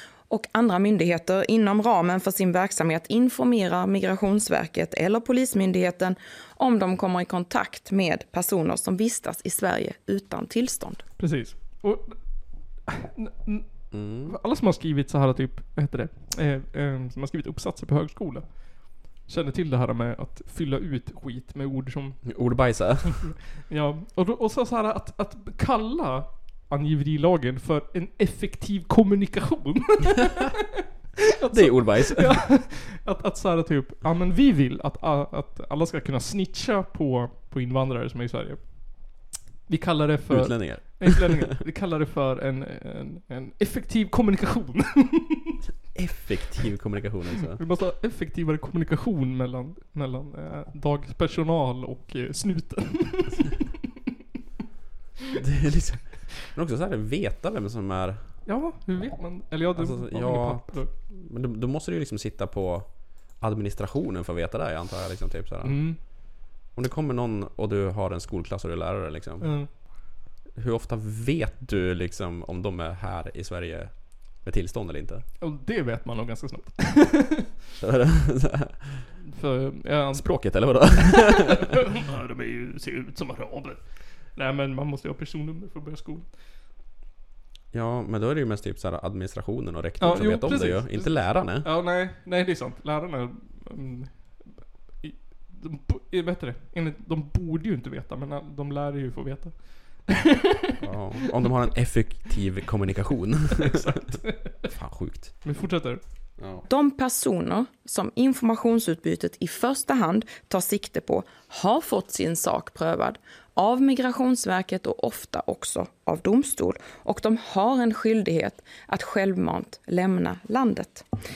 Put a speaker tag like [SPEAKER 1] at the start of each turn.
[SPEAKER 1] och andra myndigheter inom ramen för sin verksamhet informerar Migrationsverket eller Polismyndigheten om de kommer i kontakt med personer som vistas i Sverige utan tillstånd.
[SPEAKER 2] Precis. Och... n- n- Alla som har skrivit så här typ, vad heter det? Eh, eh, som har skrivit uppsatser på högskola. Känner till det här med att fylla ut skit med ord som...
[SPEAKER 3] Ordbajsa.
[SPEAKER 2] Ja, och, då, och så, så här att, att kalla angiverilagen för en effektiv kommunikation.
[SPEAKER 3] Det är ordbajs.
[SPEAKER 2] att, att så här typ, ja men vi vill att, a- att alla ska kunna snitcha på, på invandrare som är i Sverige. Vi kallar det för...
[SPEAKER 3] Utlänningar.
[SPEAKER 2] Utlänningar. Vi kallar det för en, en, en effektiv kommunikation.
[SPEAKER 3] Effektiv kommunikation alltså.
[SPEAKER 2] Vi måste ha effektivare kommunikation mellan, mellan eh, dagspersonal och eh, snuten.
[SPEAKER 3] Det är liksom... Men också så här, veta vem som är...
[SPEAKER 2] Ja, hur vet man? Eller ja, det
[SPEAKER 3] Alltså,
[SPEAKER 2] var
[SPEAKER 3] ja.
[SPEAKER 2] inga papper.
[SPEAKER 3] Men då, då måste du ju liksom sitta på administrationen för att veta det, jag antar jag. Liksom, typ, så här.
[SPEAKER 2] Mm,
[SPEAKER 3] Om det kommer någon och du har en skolklass och du är lärare liksom.
[SPEAKER 2] eh,
[SPEAKER 3] Hur ofta vet du liksom om de är här i Sverige med tillstånd eller inte?
[SPEAKER 2] och det vet man nog ganska snabbt. För eh, jag antar...
[SPEAKER 3] Språket eller vadå?
[SPEAKER 2] Ja, de är ju, ser ut som araber. Nej men man måste ju ha personnummer för att börja skolan.
[SPEAKER 3] Ja, men då är det ju mest typ så här administrationen och rektorn
[SPEAKER 2] Ja,
[SPEAKER 3] som
[SPEAKER 2] jo,
[SPEAKER 3] vet om
[SPEAKER 2] precis.
[SPEAKER 3] det ju. Inte lärarna.
[SPEAKER 2] Ja, nej, nej det är sant. Lärarna... mm, i- de, bo- eh, vad heter det? Enligt, de borde ju inte veta, men eh, de lär ju få veta.
[SPEAKER 3] Ja, om de har en effektiv kommunikation. Exakt. Fan sjukt.
[SPEAKER 2] Vi fortsätter.
[SPEAKER 1] De personer som informationsutbytet i första hand tar sikte på har fått sin sak prövad av Migrationsverket och ofta också av domstol och de har en skyldighet att självmant lämna landet.